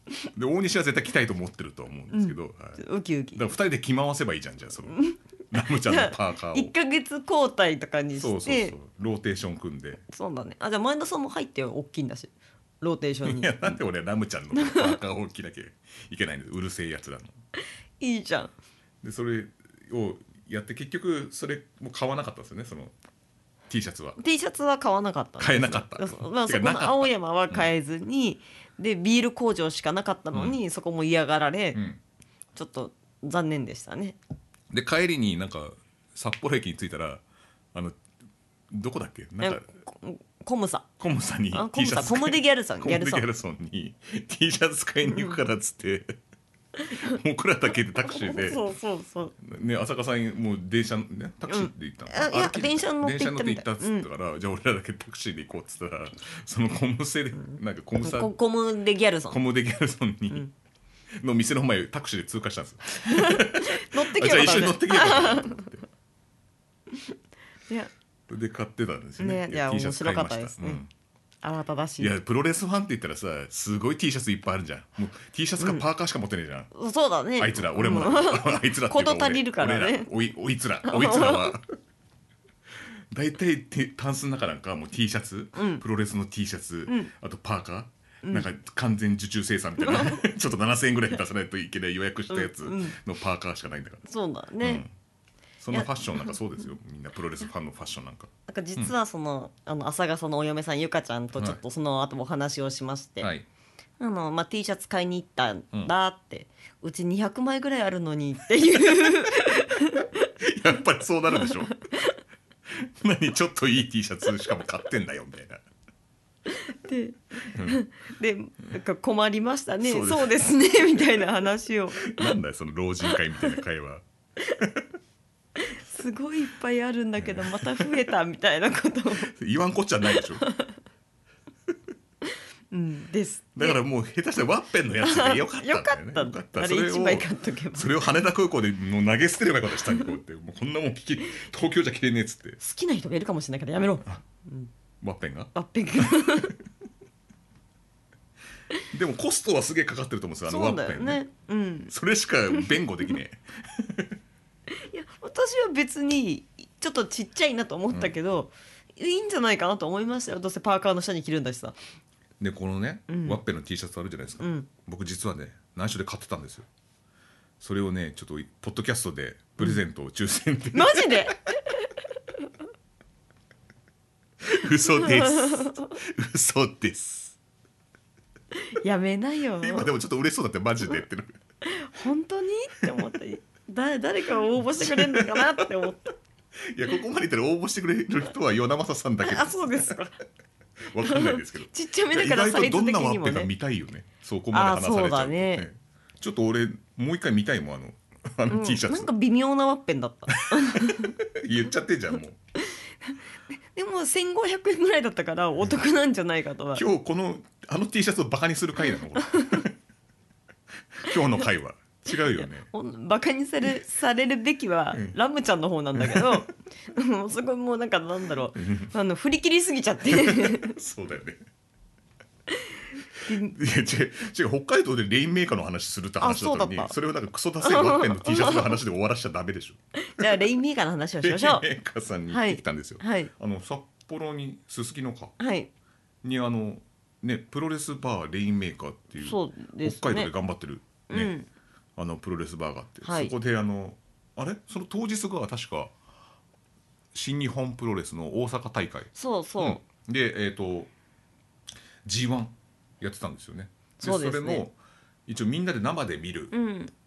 そうで大西は絶対来たいと思ってると思うんですけど、はいだかウキウキ。ら2人で着回せばいいじゃんじゃあそのラムちゃんのパーカー一をヶ月交代とかにして。そうそうそうローテーション組んで。そうだね。あじゃあ前田さんも入ってよ大きいんだし、ローテーションいにやなんで俺ラムちゃんのパーカーを着なきゃいけないんだようるせえやつらの。いいじゃん。でそれをやって結局それも買わなかったんですよねその T シャツは T シャツは買わなかったんですよ買えなかったそまあ、てそかこなかっのた青山は買えずに、でビール工場しかなかったのに、そこも嫌がられ、うんちょっと残念でしたねで帰りになんか札幌駅に着いたらあのどこだっけなんかえこコムサコムさんにあコ T ムシャサツコムデギャルさんコギムャルデギさャんルソンに T シャツ買いに行くからっつ って僕らだけでタクシーでそうそうそうね浅香さんもう電車、ね、タクシーで行ったの、うんあいや歩きで電車乗って行ったみたい電車乗って行ったっつったから、じゃあ俺らだけタクシーで行こうっつったらそのコムセでなんかコムサココムデギャルさコんムデギャルソンに、んの店の前をタクシーで通過したんですよ。乗ってあきじゃあよ一緒に乗ってきようかなと思って。いやで買ってたんですよね。ねいや T シャツ買いました面白かったですねうん慌ただしいいやプロレスファンって言ったらさすごい T シャツいっぱいあるじゃん。もう T シャツかパーカーしか持ってねえじゃん。そうだねあいつら俺もだ あいつらっていうか事足俺りるからね俺らおいおいつらおいつ らは大体てタンスの中なんかはもう T シャツ、うんプロレスの T シャツ、んあとパーカー、なんか完全受注生産みたいな ちょっと7000円ぐらい出さないといけない予約したやつうんうんのパーカーしかないんだから、そうだうね、んそんなファッションなんかそうですよみんなプロレスファンのファッションなんかなんか実はその,、あの浅賀さんのお嫁さんゆかちゃんとちょっとその後もお話をしまして、はいあのまあ、T シャツ買いに行ったんだって、うち200枚ぐらいあるのにっていうやっぱりそうなるでしょ 何ちょっといい T シャツしかも買ってんだよみたいなで,、でなんか困りましたねそそううですですね みたいな話をなんだよその老人会みたいな会話すごいいっぱいあるんだけどまた増えたみたいな ことを、言わんこっちゃないでしょうん、ですだからもう下手したらワッペンのやつでよかったんだよよかね。った,、あれそれ1枚を買っとけば好それを羽田空港でもう投げ捨てればよかった下にこうやってもうこんなもん聞き東京じゃ着れねえっつってきな人がいるかもしれないからやめろワッペンがワッペンがでもコストはすげえかかってると思うんですよあのそワうだッペよンねねうんそれしか弁護できねえいや私は別にちょっとちっちゃいなと思ったけど、いいんじゃないかなと思いましたよどうせパーカーの下に着るんだしさでこのね、うんワッペンの T シャツあるじゃないですか、うん僕実はね内緒で買ってたんですよそれをねちょっとポッドキャストでプレゼントを抽選で、マジで 嘘です嘘ですやめなよ今でもちょっと嬉しそうだってマジでってな本当にって思った誰誰か応募してくれるのかなって思 ったいやここまで言ったら応募してくれる人は与那正さんだけであそうですかすわかんないです けどちっちゃめだ意から外サイとどズ的んなワにッもペンがね見たいよねそこまで話されちゃうあとそうだねちょっと俺もう一回見たいもんあのあうのん T シャなツん、か微妙なワッペンだった言っちゃってんじゃん もうでも1500円ぐらいだったからお得なんじゃないかとは今日このあの T シャツをバカにする回な のこれ今日の回は違うよねほんバカにされされるべきはうんラムちゃんの方なんだけ どもうそこもうなんかなんだろううんあの振り切りすぎちゃって そうだよねいや違う違う北海道でレインメーカーの話するって話だったのにあそうだったそれをなんかクソダセいワッペン の T シャツの話で終わらしちゃダメでしょじゃあレインメーカーの話をしレインまメ しょーカーさんに行ってきたんですよ、うはいあの札幌にすすきのかはいにあのねプロレスバーレインメーカーっていうそうですね北海道で頑張ってる、ねうんあのプロレスバーがあって、はいそこであのあれその当日が確か新日本プロレスの大阪大会そうそう、うんでえっ、と G1 やってたんですよねでそうですねれの一応みんなで生で見る、うん、